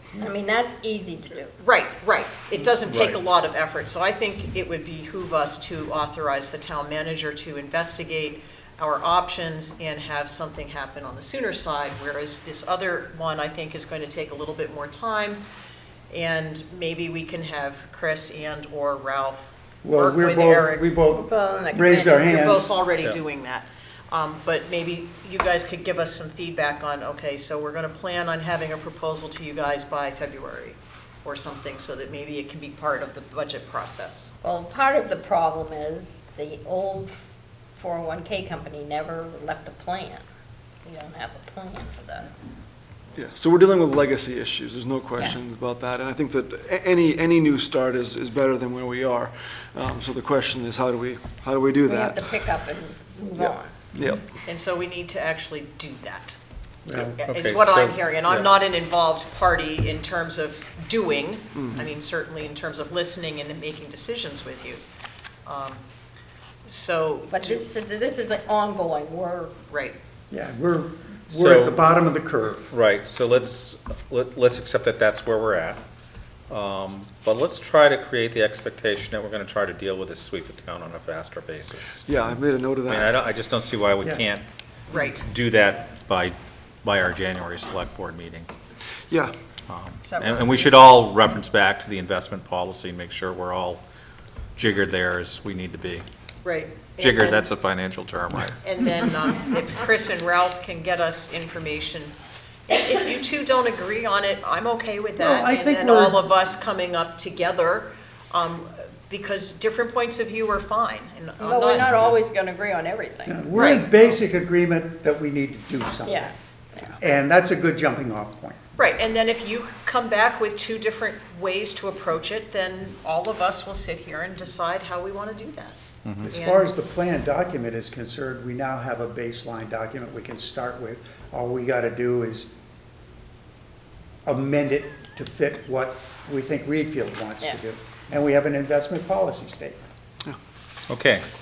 I mean, that's easy to do. Right, right. It doesn't take a Right. lot of effort, so I think it would behoove us to authorize the town manager to investigate our options and have something happen on the sooner side, whereas this other one, I think, is going to take a little bit more time. And maybe we can have Chris and/or Ralph Well, work we're with both, Eric. we both Well, like- raised our You're hands. both already Yeah. doing that. Um, But maybe you guys could give us some feedback on, okay, so we're going to plan on having a proposal to you guys by February or something, so that maybe it can be part of the budget process. Well, part of the problem is the old 401K company never left a plan. We don't have a plan for that. yeah. So we're dealing with legacy issues, there's no question about that. And I think that a- any, any new start is, is better than where we are. Um, So the question is, how do we, how do we do We have to that? pick up and move Yeah. on. Yep, And so we need to actually do that, is Okay, what I'm so- hearing. And yeah. I'm not an involved party in terms of doing, Mm-hmm. I mean, certainly in terms of listening and making decisions with you. Um, So, But this, this is an ongoing work. right, Yeah, we're, we're at the So- bottom of the curve. Right, so let's, let- let's accept that that's where we're at. Um, But let's try to create the expectation that we're going to try to deal with this sweep account on a faster basis. yeah, I've made a note of I mean, I that. don't, I just don't see why we Yeah. can't right. do that by, by our January select board meeting. Yeah, So- And and we should all reference back to the investment policy and make sure we're all jiggered there as we need to be. Right. Jiggered, And- that's a financial term, right? And then um, if Chris and Ralph can get us information, if you two don't agree on it, I'm okay with No, that. I think And then we're- all of us coming up together, um, because different points of view are fine. and I'm Well, we're not always going to agree on everything. Yeah, We're in Right. basic agreement that we need to do something. Yeah. And that's a good jumping off point. Right, and then if you come back with two different ways to approach it, then all of us will sit here and decide how we want to do that. As Yeah. far as the plan document is concerned, we now have a baseline document we can start with. All we got to do is amend it to fit what we think Reedfield wants to Yeah. do. And we have an investment policy statement. Okay,